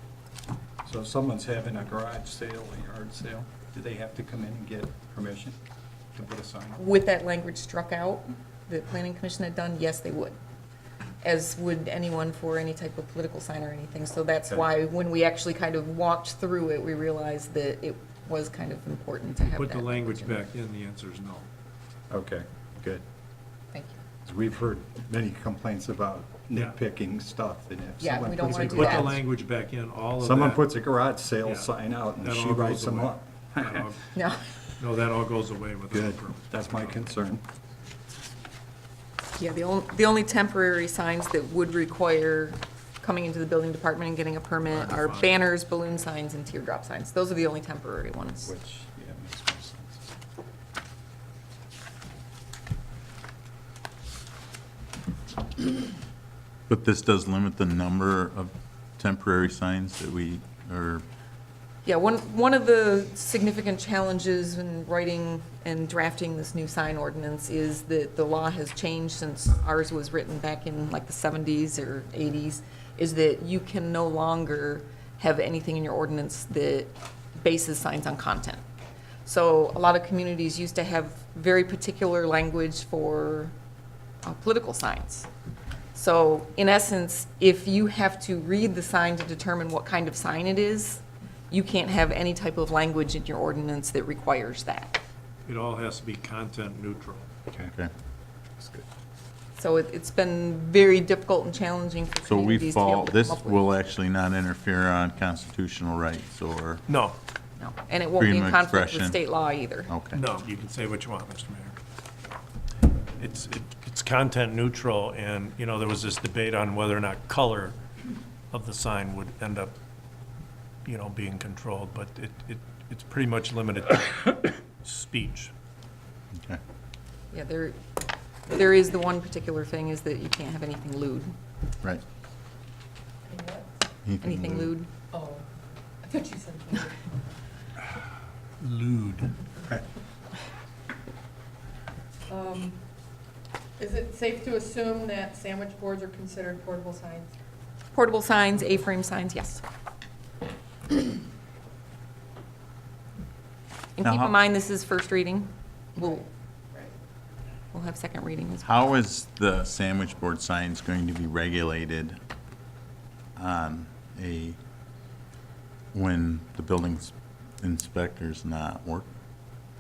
So if someone's having a garage sale, a yard sale, do they have to come in and get permission to put a sign up? With that language struck out, the planning commission had done, yes, they would. As would anyone for any type of political sign or anything. So that's Okay. why, when we actually kind of walked through it, we realized that it was kind of important to have that. Put the language in there. back in, the answer is no. Okay, good. Thank you. 'Cause we've heard many complaints about Yeah. nitpicking stuff, and if Yeah, someone we don't puts a wanna If do you put the that. language back in, all of that. Someone puts a garage sale Yeah. sign out and that she all writes goes them away. up. That all- No, No, that all goes away with the Good, permit. that's my concern. yeah, the only, the only temporary signs that would require coming into the building department and getting a permit are Fine. banners, balloon signs, and teardrop signs. Those are the only temporary ones. Which, yeah, makes more sense. But this does limit the number of temporary signs that we, or, Yeah, one, one of the significant challenges in writing and drafting this new sign ordinance is that the law has changed since ours was written back in like the 70s or 80s, is that you can no longer have anything in your ordinance that bases signs on content. So a lot of communities used to have very particular language for uh, political signs. So in essence, if you have to read the sign to determine what kind of sign it is, you can't have any type of language in your ordinance that requires that. It all has to be content neutral. Okay, okay. that's good. So it, it's been very difficult and challenging for So we communities to be fall, able to come this up with. will actually not interfere on constitutional rights or, No, No, And it won't be in freedom of conflict with expression. Oh. state law either. okay. no, you can say what you want, Mr. Mayor. It's, it- it's content neutral, and, you know, there was this debate on whether or not color of the sign would end up, you know, being controlled, but it, it, it's pretty much limited to speech. okay. Yeah, there, there is the one particular thing is that you can't have anything lewd. Right. Anything lewd. Oh, I thought you said. Lewd. Um, Is it safe to assume that sandwich boards are considered portable signs? Portable signs, A-frame signs, yes. And Now, keep how- in mind, this is first reading. We'll, Right. we'll have second reading as well. How is the sandwich board signs going to be regulated on a, when the building inspector's not work?